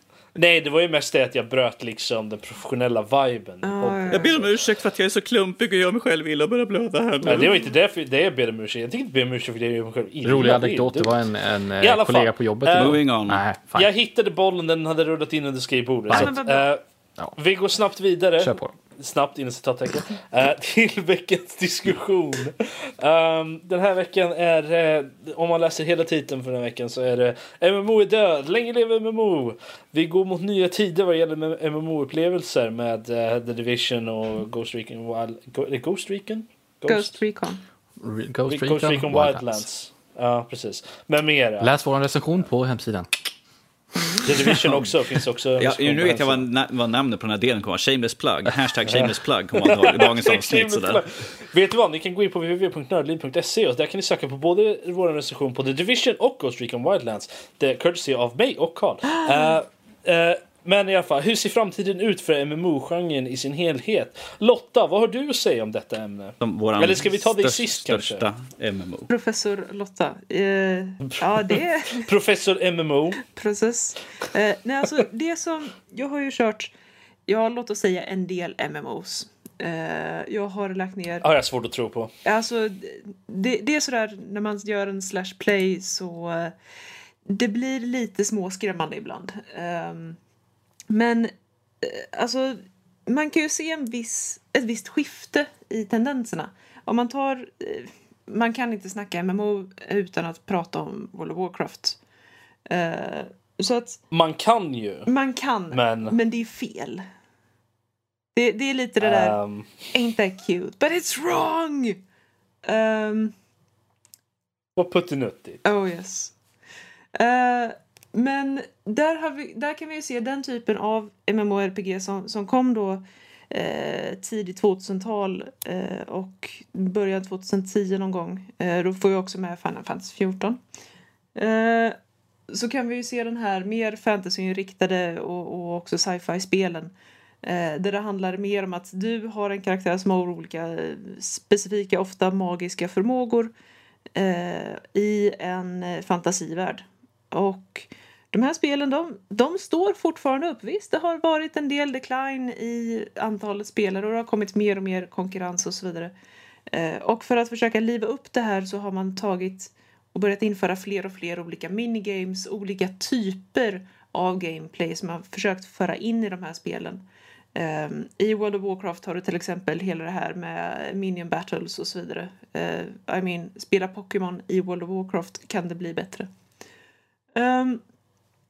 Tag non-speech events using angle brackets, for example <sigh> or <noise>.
Nej, det var ju mest det att jag bröt liksom den professionella viben. Ja. Jag ber om ursäkt för att jag är så klumpig och gör mig själv illa och börjar blöda här Nej, nu. det var inte därför det jag ber om ursäkt. Jag tänkte inte be om ursäkt för det jag gör mig själv illa. Rolig anekdot, det var en, en eh, kollega fall. på jobbet. Idag. Moving on. Nej, fine. Jag hittade bollen, den hade rullat in under skrivbordet. Så att, eh, Ja. vi går snabbt vidare. Kör på. Snabbt inom citattecken uh, <laughs> till veckans diskussion. Um, den här veckan är, uh, om man läser hela titeln för den här veckan så är det MMO är död, länge leve MMO! Vi går mot nya tider vad gäller MMO-upplevelser med uh, The Division och Ghost Recon Wild... Ghost Recon? Ghost, Ghost Recon. Re Ghost Recon, Ghost Recon Wildlands. Wildlands. Ja, precis. Med mera. Läs vår recension på hemsidan. The Division också finns också. Ja, nu vet jag vad, vad namnet på den här delen kommer Shameless plug. Hashtag shameless plug kommer vara dagens <laughs> avsnitt. Sådär. Vet du vad, ni kan gå in på www.nördliv.se och där kan ni söka på både vår recension på The Division och Ghost Recon Wildlands. Det är courtesy av mig och Carl. Uh, <gasps> uh, men i alla fall, hur ser framtiden ut för MMO-genren i sin helhet? Lotta, vad har du att säga om detta ämne? Eller ska vi ta det sist största kanske? MMO. Professor Lotta. Eh, ja, det <laughs> Professor MMO. Process. Eh, nej, alltså det som... Jag har ju kört, ja, låt oss säga en del MMOs. Eh, jag har lagt ner... Ja, jag har svårt att tro på. Alltså, det, det är sådär när man gör en slash play så... Eh, det blir lite småskrämmande ibland. Um, men eh, alltså, man kan ju se en viss, ett visst skifte i tendenserna. Om man tar... Eh, man kan inte snacka MMO utan att prata om World of Warcraft. Uh, så att... Man kan ju. Man kan, men, men det är fel. Det, det är lite det där... Um... Ain't that cute, but it's wrong! Um... Vad puttinuttigt. Oh yes. Uh, men där, har vi, där kan vi se den typen av MMORPG som, som kom då eh, tidigt 2000-tal eh, och början 2010 någon gång. Eh, då får vi också med Final Fantasy 14. Eh, så kan vi ju se den här mer fantasyinriktade och, och också sci-fi spelen. Eh, där det handlar mer om att du har en karaktär som har olika specifika, ofta magiska förmågor eh, i en eh, fantasivärld. Och de här spelen de, de står fortfarande upp. Visst, det har varit en del decline i antalet spelare och det har kommit mer och mer konkurrens och så vidare. Eh, och för att försöka liva upp det här så har man tagit och börjat införa fler och fler olika minigames, olika typer av gameplay som man försökt föra in i de här spelen. Eh, I World of Warcraft har du till exempel hela det här med minion battles och så vidare. Eh, I mean, spela Pokémon i World of Warcraft kan det bli bättre. Um,